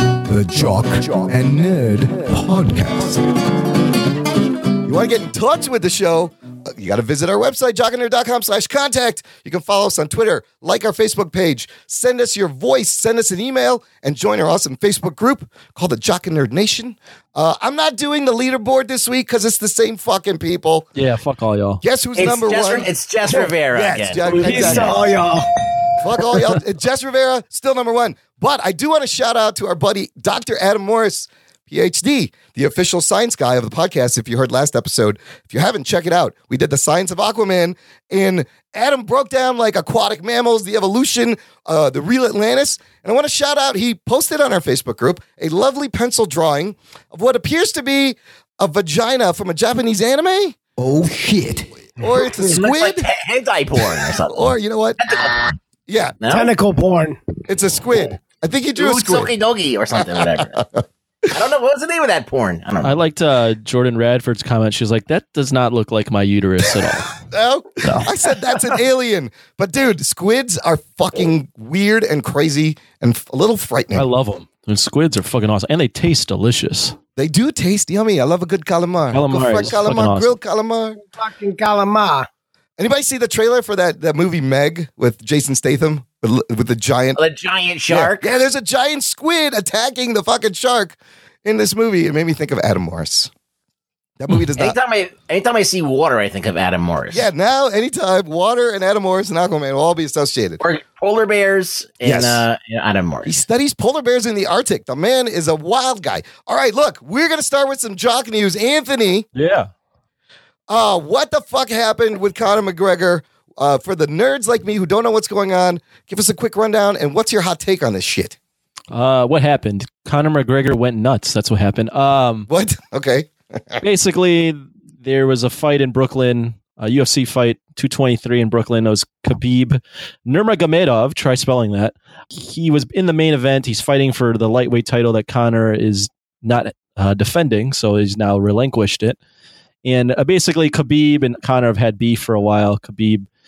The Jock and Nerd Podcast. You want to get in touch with the show? uh, You got to visit our website, jockandnerd.com slash contact. You can follow us on Twitter, like our Facebook page, send us your voice, send us an email, and join our awesome Facebook group called the Jock and Nerd Nation. Uh, I'm not doing the leaderboard this week because it's the same fucking people. Yeah, fuck all y'all. Guess who's It's number Jess, one? It's Jess Rivera Yeah, it's again. Jack- Peace exactly. to all y'all. Fuck all y'all. Uh, Jess Rivera, still number one. But I do want to shout out to our buddy, Dr. Adam Morris, PhD, the official science guy of the podcast. If you heard last episode, if you haven't, check it out. We did the science of Aquaman, and Adam broke down like aquatic mammals, the evolution, uh, the real Atlantis. And I want to shout out, he posted on our Facebook group a lovely pencil drawing of what appears to be a vagina from a Japanese anime, Oh shit. or it's a It looks like squid, he- hentai porn or something. or you know what? Yeah, no? Tentacle porn. it's a squid. I think you drew a squid. Utsuki Dogi or something, whatever. I don't know. What was the name of that porn? I don't know. I liked uh, Jordan Radford's comment. She was like, "That does not look like my uterus at all." No, I said that's an alien. But dude, squids are fucking weird and crazy and f- a little frightening. I love them. And squids are fucking awesome, and they taste delicious. they do taste yummy. I love a good calamar. Calamar Good fried is fucking calamar, awesome. grilled calamar. Fucking calamar. Anybody see the trailer for that that movie Meg with Jason Statham with, l- with the giant the giant shark. Yeah, yeah, there's a giant squid attacking the fucking shark in this movie. It made me think of Adam Morris. That movie does not. Anytime I anytime I see water, I think of Adam Morris. Yeah, now anytime water and Adam Morris and Aquaman will all be associated. Or polar bears and, Yes. uh, and Adam He Morris. studies polar bears in the Arctic. The man is a wild guy. All right, look, we're going to start with some jock news. Anthony, Yeah. uh, what the fuck happened with Conor McGregor? Uh, for the nerds like me who don't know what's going on, give us a quick rundown and what's your hot take on this shit? Uh, what happened? Conor McGregor went nuts. That's what happened. Um, What? Okay. basically, there was a fight in Brooklyn, a UFC fight, 223 in Brooklyn. It was Khabib Nurmagomedov. Try spelling that. He was in the main event. He's fighting for the lightweight title that Conor is not uh, defending, so he's now relinquished it. And uh, basically, Khabib and Conor have had beef for a while. Khabib